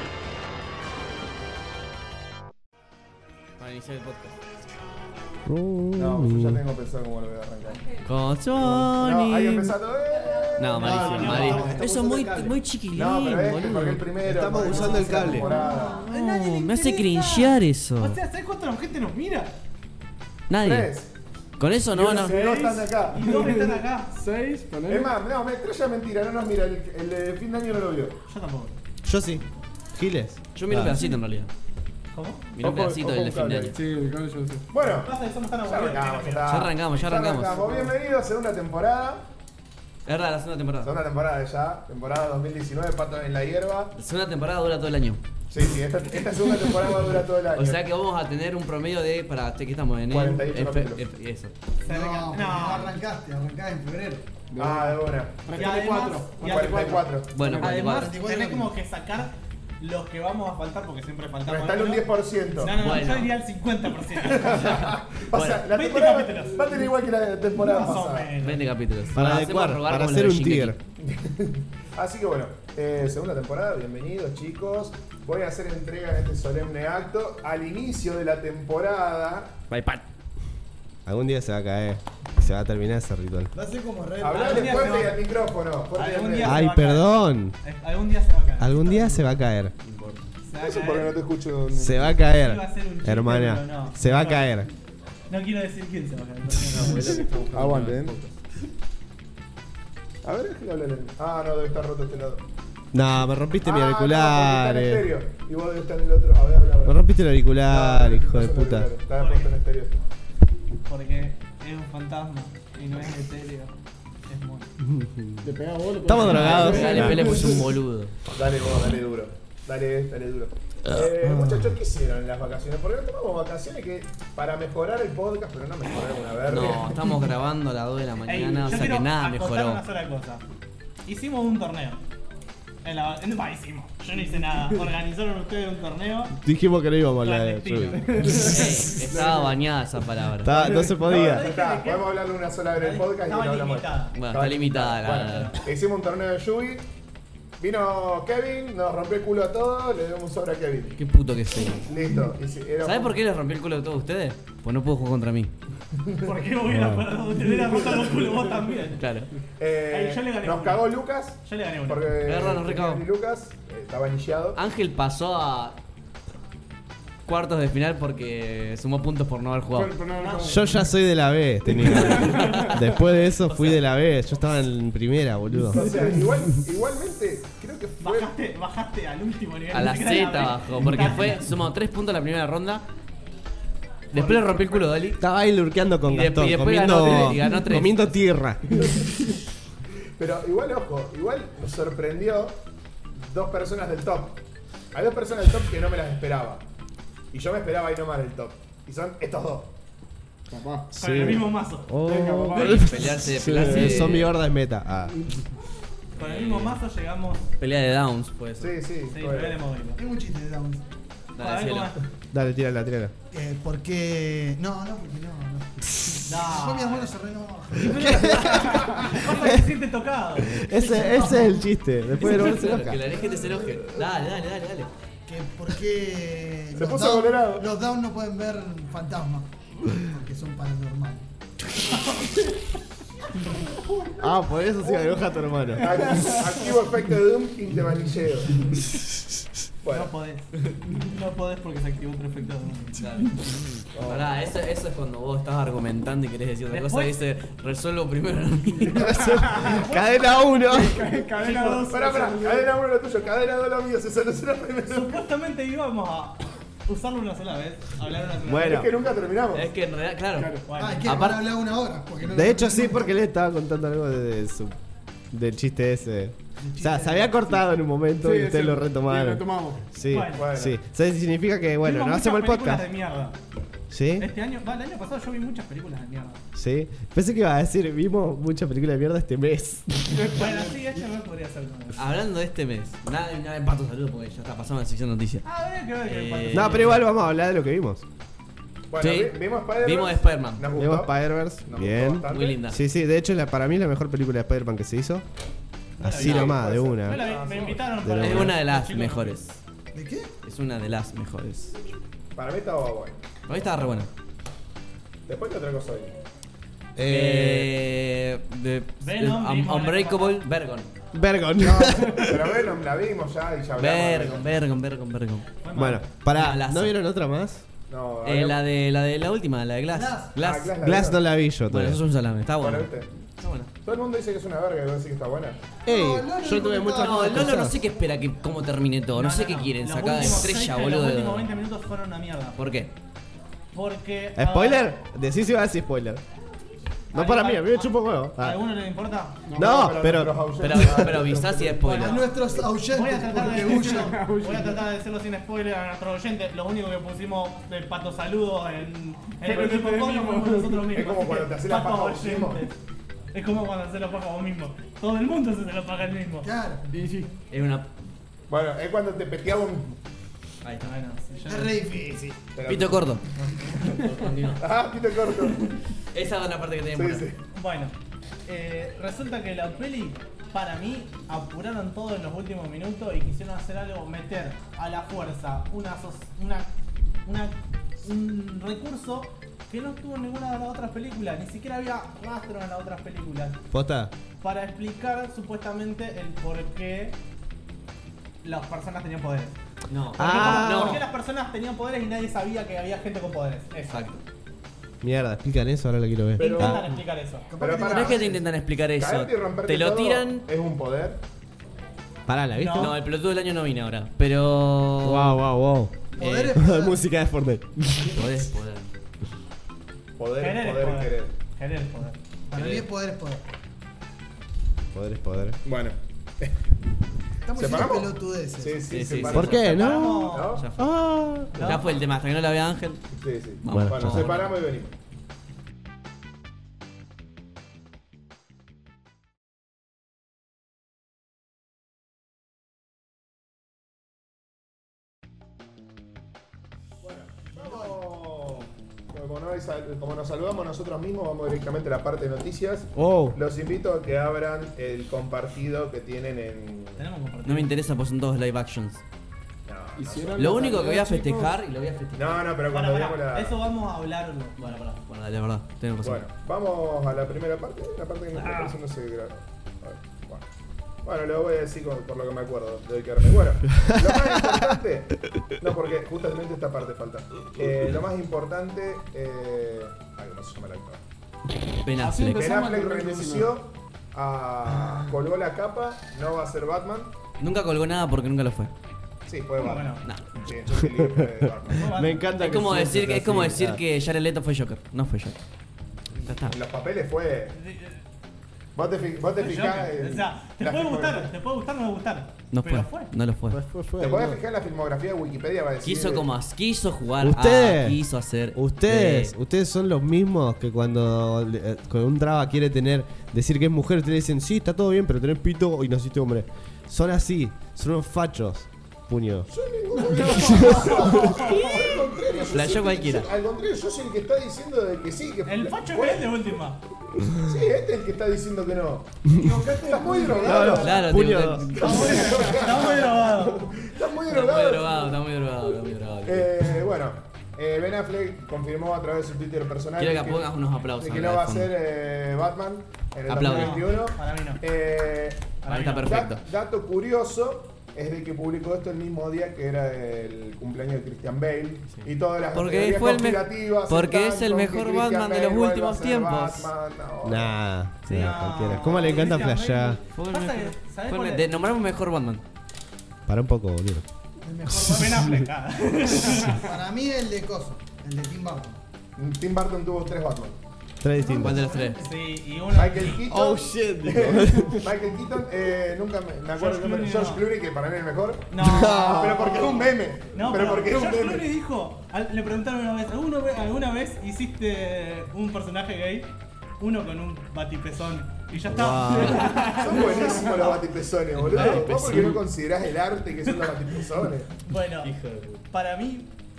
Para iniciar el podcast. No, Mm. yo ya tengo pensado cómo lo voy a arrancar. Con No, hay que Sony. empezar todo. ¡eh! No, malísimo, no, no, malísimo. no, Eso es muy, muy chiquilín, No, pero este porque el boludo. primero. Estamos porque usando es el cable. temporada. A nadie le Oh, me hace interesa. cringear eso. O sea, ¿sabes cuánto la gente nos mira? Nadie. Tres. Con eso no, no. Y dos están de acá. Y dos están acá. Seis, ponele. Es más, no, me estrella mentira, no nos mira. El, el de fin de año no lo vio. Yo tampoco. Yo sí. Giles. Yo miro un Ah. pedacito en realidad. ¿Cómo? Miro un Ojo- pedacito ojo del de fin un de cable. año. Sí, el cable yo lo sé. Bueno, Pasa que somos tan ya aburridos. arrancamos. que no- está. Ya arrancamos, ya arrancamos. Bienvenidos a segunda temporada. Es rara la segunda temporada. Segunda temporada ya. Temporada 2019, Patos en la Hierba. La segunda temporada dura todo el año. Sí, sí, esta, esta segunda temporada va a durar todo el año. O sea que vamos a tener un promedio de. Para, ¿qué estamos en? 48 en- capítulos. en- Eso. Se arranca- No, No. arrancaste, arrancaste en febrero. Ah, de buena. Y además, y además, 44. Bueno, además 44. 44. tenés como que sacar los que vamos a faltar porque siempre faltamos. Restale un alguno. No, 10%. no, no, Bueno. yo diría el 50%. O sea, la 20 temporada capítulos. va a tener igual que la temporada Más o pasada. menos. 20 capítulos. Para Hacemos adecuar, rogar para como hacer los un de tier. Shingeki. Así que bueno, eh, segunda temporada, bienvenidos chicos. Voy a hacer entrega en este solemne acto al inicio de la temporada. Bye, pat. Algún día se va a caer. y Se va a terminar ese ritual. Va a ser como re. Hablale Algún día fuerte se y va- al micrófono. Fuerte y al Algún día- micrófono. Ay, va a caer. perdón. Eh, Algún día se va a caer. Algún día se va a caer. Se va a Eso caer. porque no te escucho. Se va Iba a a caer. ser un chiste, Hermana. pero no. Se va a caer. No quiero decir quién se va a caer. no, no, no. Aguanten. A ver, déjale hablar. al- Ah, no, debe estar roto este lado. No, me rompiste mi Ah, no, porque está auricular. en eh. estéreo. Y vos debes estar en el otro. A ver, habla, habla. Me rompiste el auricular, No, hijo de no son puta. auriculares, Está puesto en estéreo. Porque es un fantasma y no es etéreo. Es mono. Te pegás vos, le pegás Estamos vos. drogados. Dale, pele, pues un boludo. Dale vos, dale duro. Dale, dale duro. Ah. Eh, muchachos, ¿qué hicieron en las vacaciones? Porque no tomamos vacaciones que para mejorar el podcast, pero no mejorar una verga. No, estamos grabando a las 2 de la Ey, mañana, o yo sea que quiero nada acotar mejoró. una sola cosa. Hicimos un torneo. En la, en, bah, hicimos. Yo no hice nada. Organizaron ustedes un torneo. Dijimos que no íbamos a hablar de clandestino. Ruby. Ey, estaba bañada esa palabra. Estaba- No se No, ya podía. está, podemos hablarlo una sola vez en el podcast y Estaba lo hablamos. limitada. Bueno, está limitada la. Bueno, hicimos un torneo de Yugi. Vino Kevin, nos rompió el culo a todos, le dimos un sobre a Kevin. Qué puto que soy. Listo. y si- era- ¿Sabes por qué les rompí el culo a todos ustedes? Pues no puedo jugar contra mí. ¿Por qué Ah. hubiera perdido? Te hubiera roto el culo vos también. Claro. Eh, Ey, yo le gané nos uno. cagó Lucas. Yo le gané uno. Porque Perro, nos recagó. Ah, y Lucas eh, estaba anillado. Ángel pasó a cuartos de final porque sumó puntos por no haber jugado. Pero- pero Ah, no, no, no. Yo ya soy de la B, tenía. Después de eso fui de la B. Yo estaba en primera, boludo. O sea, igual, igualmente, creo que fue. Bajaste, bajaste al último nivel. A ni la siquiera era Z B. bajó, porque fue sumó 3 puntos la primera ronda. Después le rompí el culo a Dolly. Estaba ahí lurqueando con Y después- Gastón, y después comiendo, ganó- y ganó tres. comiendo tierra. Pero igual, ojo, igual nos sorprendió dos personas del top. Hay dos personas del top que no me las esperaba. Y yo me esperaba ahí nomás del top. Y son estos dos. Capaz. Con el mismo mazo. Oh. Venga, papá. Pelearse, Oh. Sí, pelearse. Zombie horda es meta. Ah. Con el mismo mazo llegamos. Pelea de downs, pues. Sí, sí. Sí, todo pero bien. de móvil. Tengo un chiste de Downs. Dale, cielo. Dale, tírala, tírala. Eh, ¿Por qué? No, no, porque no. no. Ah. Después mi abuelo se renova. Vas a sentirte tocado. Ese, ese es el chiste. Después de volverse Claro, loca. que la gente se enoje. Dale, dale, dale, dale. Que ¿Por qué Se los puso Downs- colorado. los Downs no pueden ver fantasmas? Porque son paranormales. Ah, por eso se enoja a tu hermano. Activo efecto de Dumpkin de manilleo. Bueno, No podés. No podés porque se activó otro efecto. de- Dale. Pará, eso, eso es cuando vos estás argumentando y querés decir otra cosa y dice, resuelvo primero. Cadena 1. Cadena dos. pará, pará, cadena uno lo tuyo, cadena dos lo mío, se soluciona primero. Supuestamente íbamos a usarlo una sola vez, hablar una sola Bueno. Es que nunca terminamos. es que en realidad, claro. vez. Bueno, Ah, que aparte- van a hablar una hora. Porque no De hecho, sí, porque le estaba contando algo de, de su, del chiste ese. O sea, se había cortado en un momento y Sí, ustedes sí. lo Sí, retomaron. Lo tomamos. Sí, Bueno. sí. O sea, significa que, bueno, vimos no muchas hacemos el películas podcast. De mierda. Sí, Este año, va, el año pasado yo vi muchas películas de mierda. sí. Pensé que iba a decir, vimos mucha película de mierda este mes. Bueno, sí, este no podría ser una de esas. Hablando de este mes, nada, nada de pato saludo porque ya está pasando la sección de noticias. Ah, bueno, creo que Eh, cuando- No, pero igual vamos a hablar de lo que vimos. Bueno, Sí. vi- vimos Spider-Man. Vimos Spider-Man. Nos Luego gustó. Spider-Verse, Nos gustó bien. bastante. Muy linda. Sí, sí, de hecho la, para mí la mejor película de Spider-Man que se hizo. Así vi. nomás, de Yo la una. vi, me invitaron De para. la Es buena. una de las Chicos, mejores. ¿De qué? Es una de las mejores. Para mí estaba bueno. Para mí estaba re buena. Después, ¿qué otra cosa vi? Eh, de, Venom, de- vimos la Unbreakable, Vergon. Vergon. Pero bueno, la vimos ya y ya hablamos. Vergon, Vergon, Vergon, Vergon. bueno, pará, Malazo. ¿no vieron otra más? No, Eh, hablamos- la de la de la última, la de Glass. Glass. Glass. Ah, Glass. Glass no la vi yo Bueno, todavía. eso es un salame, está Bueno, bueno. ¿viste? Está bueno. este? Todo el mundo dice que es una verga y vos decís que está buena. Ey, No, Lolo yo dijo tuve que muchas estaba- No, el cosas. Lolo no sé qué espera que cómo termine todo, no, sé qué quieren Los sacar de últimos estrella, 30, Los últimos boludo. 20 minutos fueron una mierda. ¿Por qué? Porque. ¿Spoiler? Decí si va a decir spoiler. No para mí, a mí me chupa un huevo. ¿A Ah. alguno le importa? No, pero. nuestros Pero, ausentes- pero avisá si es A spoiler. nuestros Voy a oyentes, tratar de porque huyan. voy a tratar de decirlo sin spoiler a nuestros oyentes. Lo único que pusimos de pato saludo en, en el primer podcast lo fuimos nosotros mismos. Es como cuando te haces la Pato paja vos mismo. oyente. Es como cuando haces la paja vos mismo. Todo el mundo se lo paga el mismo. Claro. Y sí. Es una. Bueno, es cuando te peteaba un. Ahí está. Bueno, si yo- Es re difícil. pero- Pito corto. Continúa. Ah, pito corto. Esa es la parte que tenía Sí, que sí. Bueno, eh, resulta que la peli, para mí, apuraron todo en los últimos minutos y quisieron hacer algo, meter a la fuerza una, sos- una, una- un recurso que no estuvo en ninguna de las otras películas, ni siquiera había rastro en las otras películas, Posta. para explicar supuestamente el por qué las personas tenían poderes. No. ¿Por qué- Ah. por- ¿Por no. qué las personas tenían poderes y nadie sabía que había gente con poderes? Eso. Exacto. Mierda, explican eso, ahora lo quiero ver. Ah, Pero- Intentan explicar eso. Pero que pará. No es que te intentan explicar eso. Caerte y romperte Te lo todo Eh, tiran. Es un poder. Pará, ¿la viste? No. No, el pelotudo del año no vino ahora. Pero. Wow, wow, wow. Poderes. Música de Fortnite. Podés poder. Poder, Querer es poder, poder. querer. Querer es poder. Para mí es poder es poder. Poder es poder. Bueno. Estamos haciendo ¿Separamos? pelotudeces. Sí, Sí, sí, sí, sí. separamos. ¿Por qué? No. Separamos- ¿No? Ya fue. Ah. Ya fue el tema, hasta que no la vea Ángel. Sí, sí. Vamos, Bueno, vamos. separamos y venimos. Bueno, vamos. Como, no hay sal- como nos saludamos nosotros mismos, vamos directamente a la parte de noticias. Wow. Los invito a que abran el compartido que tienen en. Tenemos que compartir. No me interesa, pues son todos live actions. No, Hicieron Lo la único que voy tarea, a festejar y lo voy a festejar. no, no, pero Pará, cuando pará, veamos la. Eso vamos a hablarlo. Bueno, pará. Bueno, dale, la verdad. Tenés razón. Bueno, vamos a la primera parte. La parte que me está Ah. pareciendo se graba. Bueno, bueno lo voy a decir con- por lo que me acuerdo de quedarme. Bueno, lo más importante. No, porque justamente esta parte falta. Eh, lo más importante. Eh, ay, no se llama el actor. Ben Así Affleck. Ben Empezamos Affleck en el renunció. A, colgó la capa. No va a ser Batman. Nunca colgó nada porque nunca lo fue. Sí, fue Ah, Bueno, Batman. No. Sí, entonces libre de Batman. Bueno, Me encanta Es como siempre decir, que- es así, como decir ah. que Jared Leto fue Joker. No fue Joker. Ya está. En los papeles fue. Vos te, fi- vos te Joker, fijás. en o sea, te la puede filmografía- gustar, te puede gustar o no gustar. No pero fue. No lo fue. Fue, fue, fue, Te podés ¿no? fijar en la filmografía de Wikipedia. Va a decir, Quiso como as- quiso jugar Ustedes. a, quiso hacer. Ustedes, de- ustedes son los mismos que cuando, le- eh, cuando un traba quiere tener, decir que es mujer, ustedes dicen, sí, está todo bien, pero tenés pito y naciste hombre. Son así, son unos fachos, puño. Flasheó cualquiera. Al contrario, yo soy el que está diciendo de que sí. Que El facho Bueno, es él de última. Sí, este es el que está diciendo que no. Estás muy drogado. Claro, puño. tipo, está- Está muy drogado. Estás muy está muy drogado. drogado, está muy drogado, está muy drogado. Eh, bueno, eh, Ben Affleck confirmó a través de su Twitter personal Quiero de que pongas unos aplausos de que acá no de va a fondo. ser eh, Batman en el Aplausos. 2021. Para mí no. Eh, Para mí está perfecto. dat- dato curioso es de que publicó esto el mismo día que era el cumpleaños de Christian Bale y todas las Porque teorías fue el me- conspirativas porque están es el con que mejor Christian Batman de Bale los vuelva a últimos ser tiempos. Batman ahora. Nah, Sí, nah, no. cualquiera. ¿Cómo le encanta Christian flashear? Bale. Fue el Pasa mejor- que, fue ¿sabes el cuál me- es? de- nombrame mejor Batman. Para un poco, boludo. El mejor Ben Affleck. ah. Para mí el de Coso, el de Tim Burton. Tim Burton tuvo tres Batman. Tres ¿Cuál de distintos. los tres? Sí, y uno. Michael Oh, y- Keaton. shit, Michael Keaton, eh, nunca me, me acuerdo George el nombre. Clooney, George no. Clooney, que para mí es el mejor. No. Pero porque es un meme. pero, No, pero, porque es un George meme. Clooney dijo, al- le preguntaron una vez, ¿alguna vez, alguna vez hiciste un personaje gay? Uno con un batipezón. Y ya está. Son buenísimos los batipezones, boludo. ¿Vos Batipezón. por qué no considerás el arte que son los batipezones? bueno, para mí,